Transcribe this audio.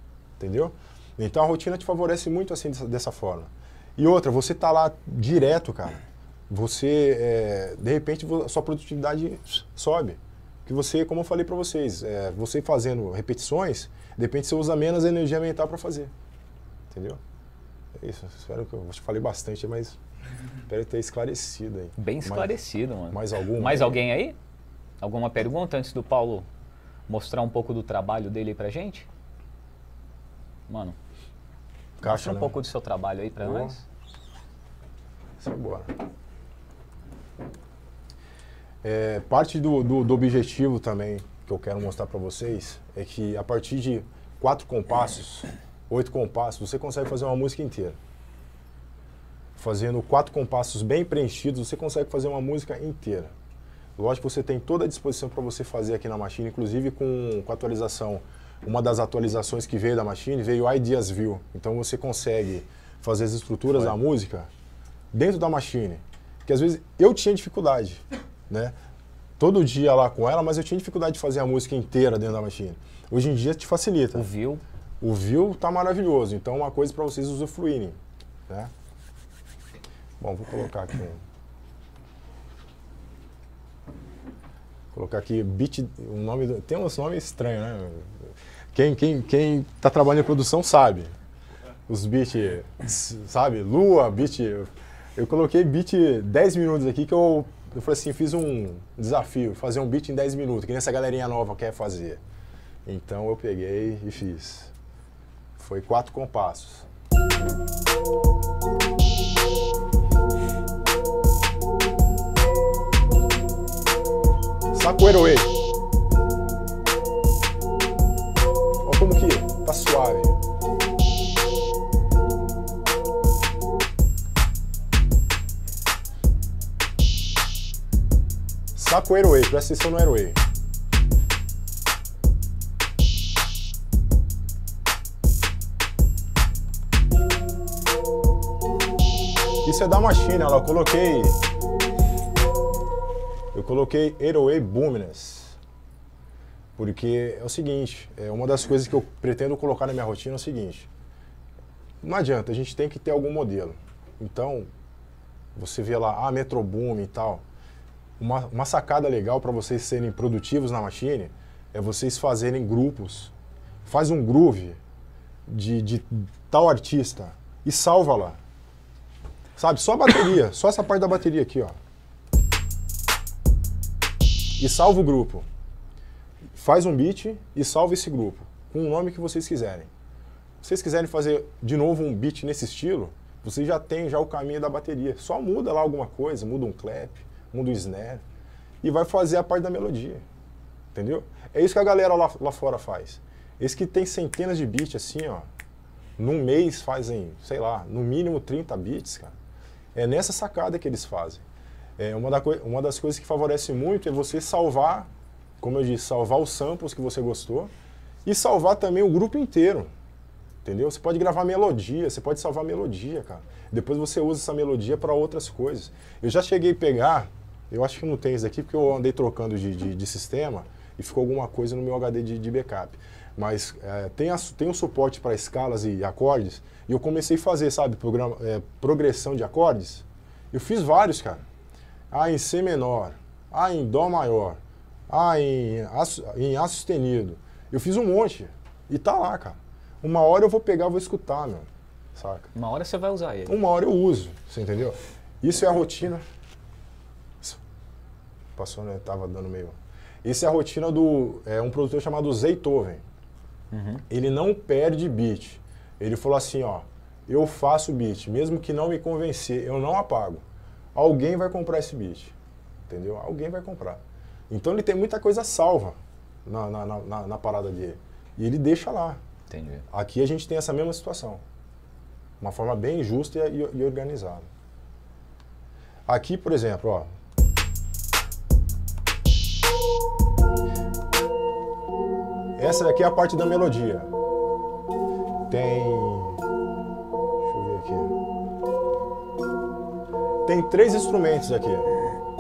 entendeu? Então a rotina te favorece muito assim dessa, dessa forma. E outra, você tá lá direto, cara. Você, é, de repente, a sua produtividade sobe. Que você, como eu falei para vocês, é, você fazendo repetições, de repente você usa menos energia mental para fazer. Entendeu? É isso, espero que eu, eu falei bastante, mas espero ter esclarecido aí. Bem esclarecido, mais, mano. Mais algum? Mais alguém aí? Alguma pergunta antes do Paulo mostrar um pouco do trabalho dele pra gente? Mano, Caixa, mostra um né? pouco do seu trabalho aí pra boa. nós. Simbora. É, parte do, do, do, objetivo também que eu quero mostrar para vocês é que a partir de quatro compassos, oito compassos, você consegue fazer uma música inteira. Fazendo quatro compassos bem preenchidos, você consegue fazer uma música inteira. Lógico que você tem toda a disposição para você fazer aqui na Machine, inclusive com, com atualização. Uma das atualizações que veio da Machine veio o Ideas View. Então você consegue fazer as estruturas da música dentro da Machine. Que às vezes eu tinha dificuldade, né? Todo dia lá com ela, mas eu tinha dificuldade de fazer a música inteira dentro da Machine. Hoje em dia te facilita. O View. O View tá maravilhoso, então é uma coisa para vocês usufruírem, né? Bom, vou colocar aqui um colocar aqui beat, o nome tem uns nomes estranhos, né? Quem quem quem tá trabalhando em produção sabe. Os beat, sabe? Lua, beat. Eu coloquei beat 10 minutos aqui que eu eu falei assim, fiz um desafio, fazer um beat em 10 minutos, que nem essa galerinha nova quer fazer. Então eu peguei e fiz. Foi quatro compassos. Saco Way. Olha como que tá suave. Saco Airway, presta atenção no Airway. Isso é da Machine, ela eu coloquei. Eu coloquei Airway Boominess. Porque é o seguinte, é uma das coisas que eu pretendo colocar na minha rotina é o seguinte. Não adianta, a gente tem que ter algum modelo. Então, você vê lá, ah, Metro Boom e tal. Uma, uma sacada legal para vocês serem produtivos na machine é vocês fazerem grupos. Faz um groove de, de tal artista e salva lá. Sabe, só a bateria, só essa parte da bateria aqui, ó. E salva o grupo. Faz um beat e salva esse grupo, com o nome que vocês quiserem. Se vocês quiserem fazer de novo um beat nesse estilo, vocês já têm já o caminho da bateria. Só muda lá alguma coisa, muda um clap, muda o snare e vai fazer a parte da melodia. Entendeu? É isso que a galera lá, lá fora faz. Esse que tem centenas de beats assim, ó, num mês fazem, sei lá, no mínimo 30 beats, cara. É nessa sacada que eles fazem. É uma, da uma das coisas que favorece muito é você salvar, como eu disse, salvar os samples que você gostou e salvar também o grupo inteiro. Entendeu? Você pode gravar melodia, você pode salvar melodia, cara. Depois você usa essa melodia para outras coisas. Eu já cheguei a pegar, eu acho que não tem isso aqui porque eu andei trocando de, de, de sistema e ficou alguma coisa no meu HD de, de backup. Mas é, tem, a, tem um suporte para escalas e acordes e eu comecei a fazer, sabe, programa, é, progressão de acordes. Eu fiz vários, cara. A em C menor, A em Dó maior, A em A, em a sustenido. Eu fiz um monte e tá lá, cara. Uma hora eu vou pegar, vou escutar, meu. Saca? Uma hora você vai usar ele. Uma hora eu uso, você entendeu? Isso é a rotina. Passou, né? Tava dando meio. Isso é a rotina do é, um produtor chamado Zeitoven. Uhum. Ele não perde beat. Ele falou assim, ó, eu faço beat, mesmo que não me convencer, eu não apago. Alguém vai comprar esse beat, entendeu? Alguém vai comprar. Então ele tem muita coisa salva na, na, na, na parada dele. E ele deixa lá. Entendi. Aqui a gente tem essa mesma situação. Uma forma bem justa e, e organizada. Aqui, por exemplo, ó, Essa daqui é a parte da melodia. Tem. Deixa eu ver aqui. Tem três instrumentos aqui.